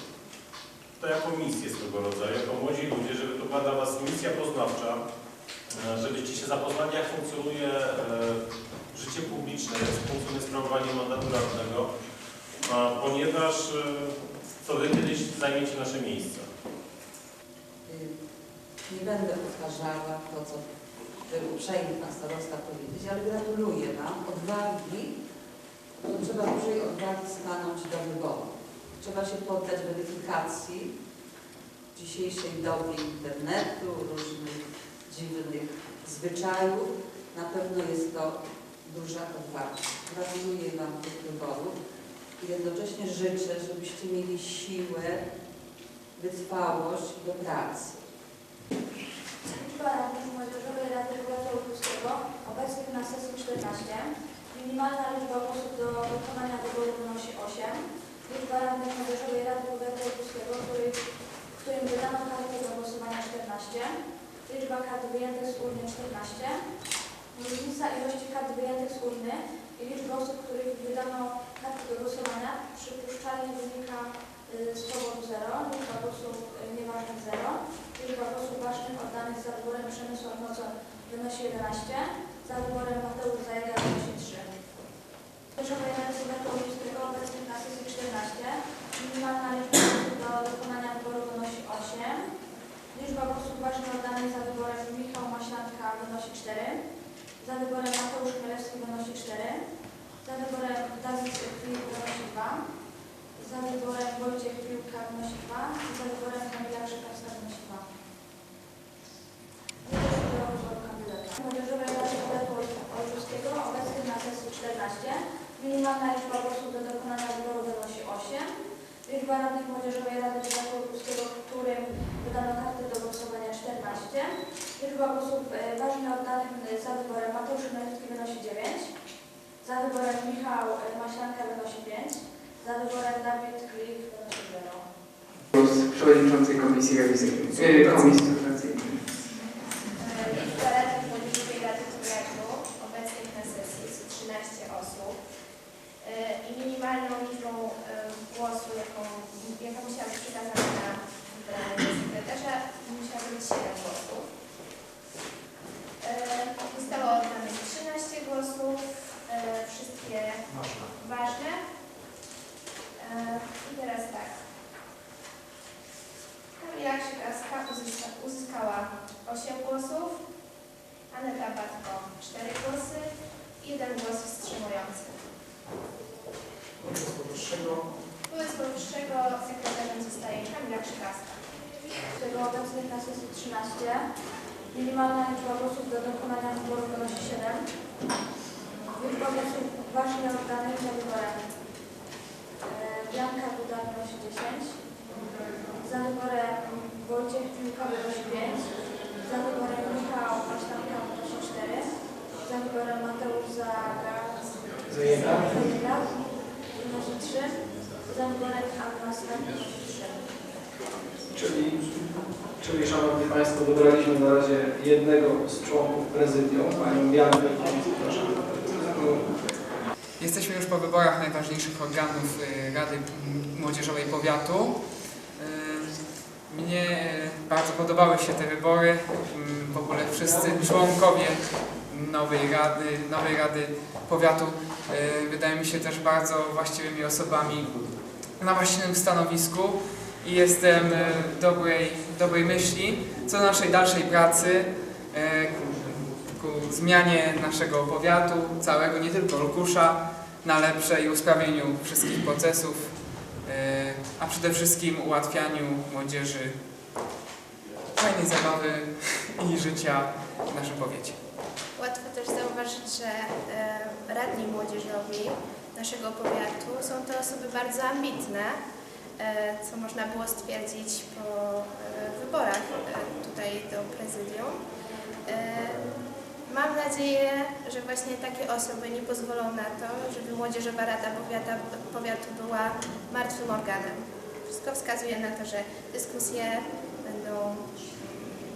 to jako misję swego rodzaju, jako młodzi ludzie, żeby to była dla Was misja poznawcza, e, żebyście się zapoznali, jak funkcjonuje e, życie publiczne, jak funkcjonuje sprawowanie mandatu radnego, ponieważ e, to Wy kiedyś zajmiecie nasze miejsce. Y, Nie będę powtarzała to, co był uprzejmy Pan Starosta powiedzieć, ale gratuluję Wam odwagi. To trzeba dużej odwagi stanąć do wyboru. Trzeba się poddać weryfikacji w dzisiejszej dobie internetu, różnych dziwnych zwyczajów. Na pewno jest to duża odwaga. Gratuluję Wam tych wyborów i jednocześnie życzę, żebyście mieli siłę, wytrwałość do pracy. Liczba radnych Młodzieżowej Rady Powiatu obecnych na sesji 14. Minimalna liczba osób do wykonania wyboru wynosi 8. Liczba radnych Młodzieżowej Rady Powiatu Opolskiego, której, którym wydano kartę do głosowania 14. Liczba kart wyjętych z urny 14. Różnica ilości kart wyjętych z urny i liczby osób, których wydano karty do głosowania przypuszczalnie wynika y, z powodu 0. Liczba głosów y, nieważnych 0. Liczba głosów ważnych oddanych za wyborem Przemysław Nocon wynosi 11, za wyborem Mateusz Zajega wynosi 3. Rzeszowej Rady Powiatu Opolskiego obecnych na sesji 14. Minimalna liczba głosów do dokonania wyboru wynosi 8. Liczba głosów ważnych oddanych za wyborem Michał Maślanka wynosi 4. Za wyborem Mateusz Chmielewski wynosi 4. Za wyborem Dawid Filip wynosi 2. Za wyborem Wojciech Piłka wynosi 2. I za wyborem Kamila Krzykowska wynosi 2. Młodzieżowej Rady Powiatu Olszewskiego obecnych na sesji 14. Minimalna liczba głosów do dokonania wyboru wynosi 8. Liczba radnych Młodzieżowej Rady Powiatu Olszewskiego, którym wydano karty do głosowania 14. Liczba głosów e, ważnie oddanych za wyborem Mateusz Chmielewski wynosi 9. Za wyborem Michał e, Maślanka wynosi 5. Za wyborem Dawid Klik wynosi 0. Głos przewodniczącej Komisji Rewizyjnej. e, Komisji Rewizyjnej. Liczba radnych Młodzieżowej Rady Powiatu obecnych na sesji jest 13 osób E, i minimalną liczbą e, głosu, jaką, jaka musiała być przekazana na wybranie sekretarza, musiało być 7 głosów. E, Zostało oddanych 13 głosów, e, wszystkie ważne. E, I teraz tak. Kamila Krzykaska uzyska- uzyskała 8 głosów, Aneta Batko 4 głosy i 1 głos wstrzymujący. Wobec powyższego Wobec powyższego sekretarzem zostaje Kamila Krzykaska. Z tego obecnych na sesji 13. Minimalna liczba głosów do dokonania wyboru wynosi 7. Liczba głosów ważnie oddanych za wyborem. Bianka Buda wynosi 10. Za wyborem Wojciech Piłka wynosi 5. Za wyborem Michał Maślanka wynosi 4. Za wyborem Mateusz. Zajega wynosi 3. Za wyborem Anna Stan wynosi 3. Czyli, czyli Szanowni Państwo, wybraliśmy na razie jednego z członków prezydium, panią Biankę. Zapraszam. Jesteśmy już po wyborach najważniejszych organów y, Rady Młodzieżowej Powiatu. Y, Mnie y, bardzo podobały się te wybory. Mm, W ogóle wszyscy członkowie nowej Rady, nowej Rady Powiatu wydają mi się też bardzo właściwymi osobami na właściwym stanowisku i jestem y, dobrej, dobrej myśli co do naszej dalszej pracy y, ku zmianie naszego powiatu, całego, nie tylko Olkusza, na lepsze i usprawnieniu wszystkich procesów, e, a przede wszystkim ułatwianiu młodzieży fajnej zabawy i życia w naszym powiecie. Łatwo też zauważyć, że e, radni młodzieżowi naszego powiatu są to osoby bardzo ambitne, e, co można było stwierdzić po e, wyborach e, tutaj do prezydium. Mam nadzieję, że właśnie takie osoby nie pozwolą na to, żeby Młodzieżowa Rada Powiata, Powiatu była martwym organem. Wszystko wskazuje na to, że dyskusje będą